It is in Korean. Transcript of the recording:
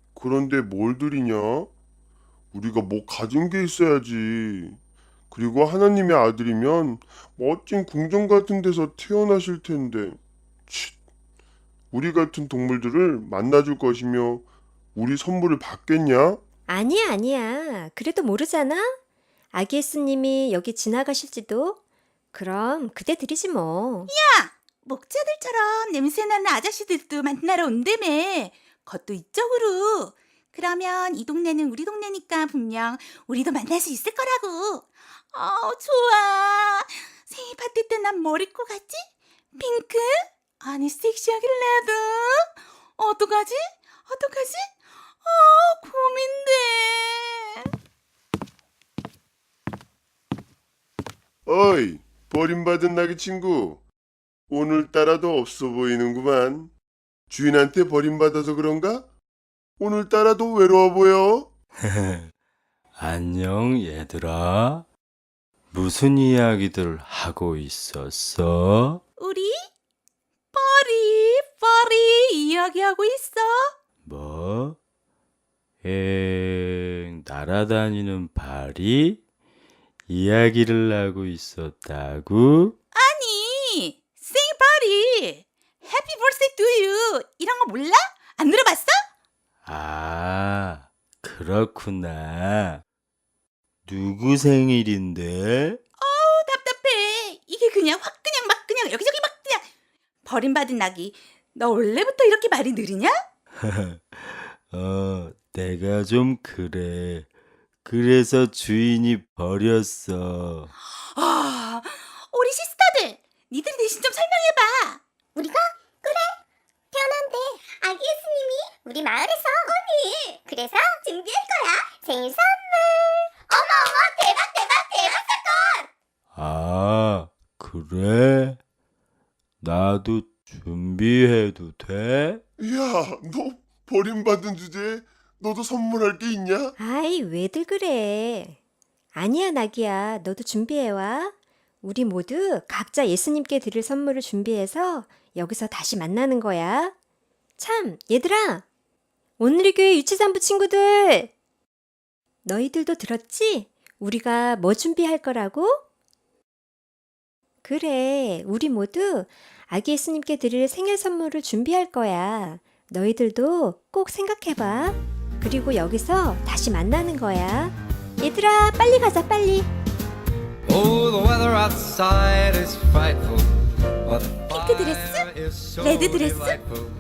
그런데 뭘 드리냐? 우리가 뭐 가진 게 있어야지. 그리고 하나님의 아들이면 멋진 궁전 같은 데서 태어나실 텐데. 치. 우리 같은 동물들을 만나줄 것이며 우리 선물을 받겠냐? 아니야, 아니야. 그래도 모르잖아? 아기 예수님이 여기 지나가실지도? 그럼 그때 드리지 뭐. 목자들처럼 냄새나는 아저씨들도 만나러 온다며. 그것도 이쪽으로. 그러면 이 동네는 우리 동네니까 분명 우리도 만날 수 있을 거라고. 어, 좋아. 생일 파티 때난뭐 입고 갔지? 핑크? 아니, 섹시하게 레드? 어떡하지? 어떡하지? 어, 고민돼. 어이, 버림받은 나귀 친구. 오늘따라도 없어 보이는구만. 주인한테 버림받아서 그런가? 오늘따라도 외로워 보여. 안녕, 얘들아. 무슨 이야기들 하고 있었어? 우리? 뻘이, 뻘이 이야기하고 있어. 뭐? 엥, 날아다니는 발이 이야기를 하고 있었다고? 아니, 생일 파티, 해피 버스데이 투 유, 이런 거 몰라? 안 들어봤어? 아, 그렇구나. 누구 생일인데? 어, 답답해. 이게 그냥 확 그냥 막 그냥 여기저기 막 그냥 버림받은 낙이. 너 원래부터 이렇게 말이 느리냐? 어, 내가 좀 그래. 그래서 주인이 버렸어. 아, 우리 시스터들, 니들이 대신 좀 설명해봐. 우리가? 그래 태어난대 아기 예수님이 우리 마을에서 언니 그래서 준비할 거야 생일 선물 어머 대박 대박 대박 사건 아, 그래? 나도 준비해도 돼? 야, 너 버림받은 주제에 너도 선물할 게 있냐? 아이, 왜들 그래? 아니야, 나기야. 너도 준비해와. 우리 모두 각자 예수님께 드릴 선물을 준비해서 여기서 다시 만나는 거야. 참, 얘들아! 오늘의 교회 유치산부 친구들! 너희들도 들었지? 우리가 뭐 준비할 거라고? 그래, 우리 모두 아기 예수님께 드릴 생일 선물을 준비할 거야. 너희들도 꼭 생각해봐. 그리고 여기서 다시 만나는 거야. 얘들아, 빨리 가자, 빨리. Oh, the weather outside is frightful. But 핑크 드레스? 레드 드레스?